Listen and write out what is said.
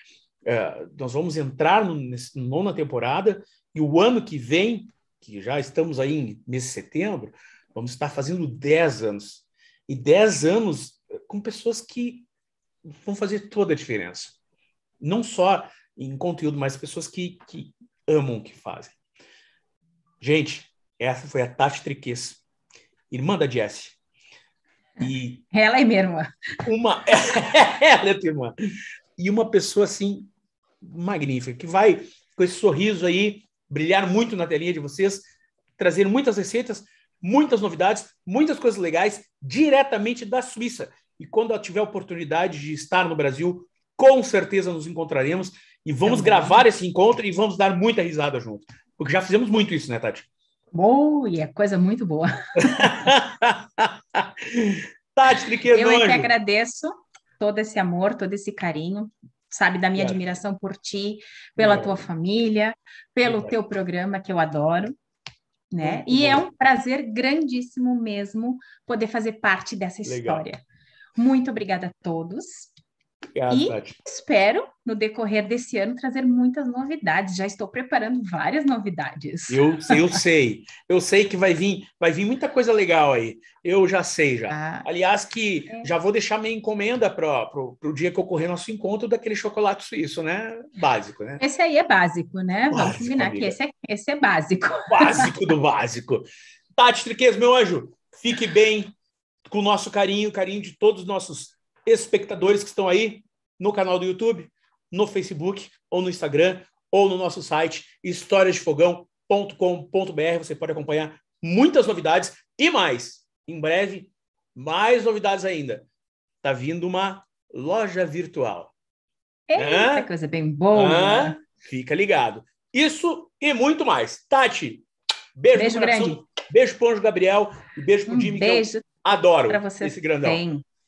Uh, nós vamos entrar no, nessa nona temporada e o ano que vem, que já estamos aí em mês de setembro, vamos estar fazendo dez anos. E dez anos com pessoas que vão fazer toda a diferença. Não só em conteúdo, mas pessoas que, que amam o que fazem. Gente, essa foi a Tati Triques, irmã da Jessie. E ela é minha irmã. Uma, ela é tua irmã. E uma pessoa assim magnífica, que vai com esse sorriso aí brilhar muito na telinha de vocês, trazer muitas receitas, muitas novidades, muitas coisas legais diretamente da Suíça. E quando ela tiver a oportunidade de estar no Brasil, com certeza nos encontraremos e vamos Também. gravar esse encontro e vamos dar muita risada junto. Porque já fizemos muito isso, né, Tati? Bom, e é coisa muito boa. Tati Triqueiro Eu é que agradeço todo esse amor, todo esse carinho, sabe, da minha admiração por ti, pela tua família, pelo teu programa que eu adoro, né? Muito e bom. é um prazer grandíssimo mesmo poder fazer parte dessa Legal. história. Muito obrigada a todos. E espero, no decorrer desse ano, trazer muitas novidades. Já estou preparando várias novidades. Eu, eu sei, eu sei que vai vir, vai vir muita coisa legal aí. Eu já sei já. Ah, Aliás, que é. já vou deixar minha encomenda para o dia que ocorrer nosso encontro daquele chocolate suíço, né? Básico, né? Esse aí é básico, né? Básico, Vamos combinar amiga. que esse é, esse é básico. Básico do básico. Tati Triquez, meu anjo, fique bem com o nosso carinho, carinho de todos os nossos espectadores que estão aí no canal do YouTube, no Facebook, ou no Instagram, ou no nosso site historiasdefogão.com.br. Você pode acompanhar muitas novidades e mais. Em breve, mais novidades ainda. Está vindo uma loja virtual. Eita, coisa bem boa. fica ligado. Isso e muito mais. Tati, beijo, beijo grande. Beijo pro Anjo Gabriel e beijo pro um Jimmy. Beijo. adoro você esse grandão.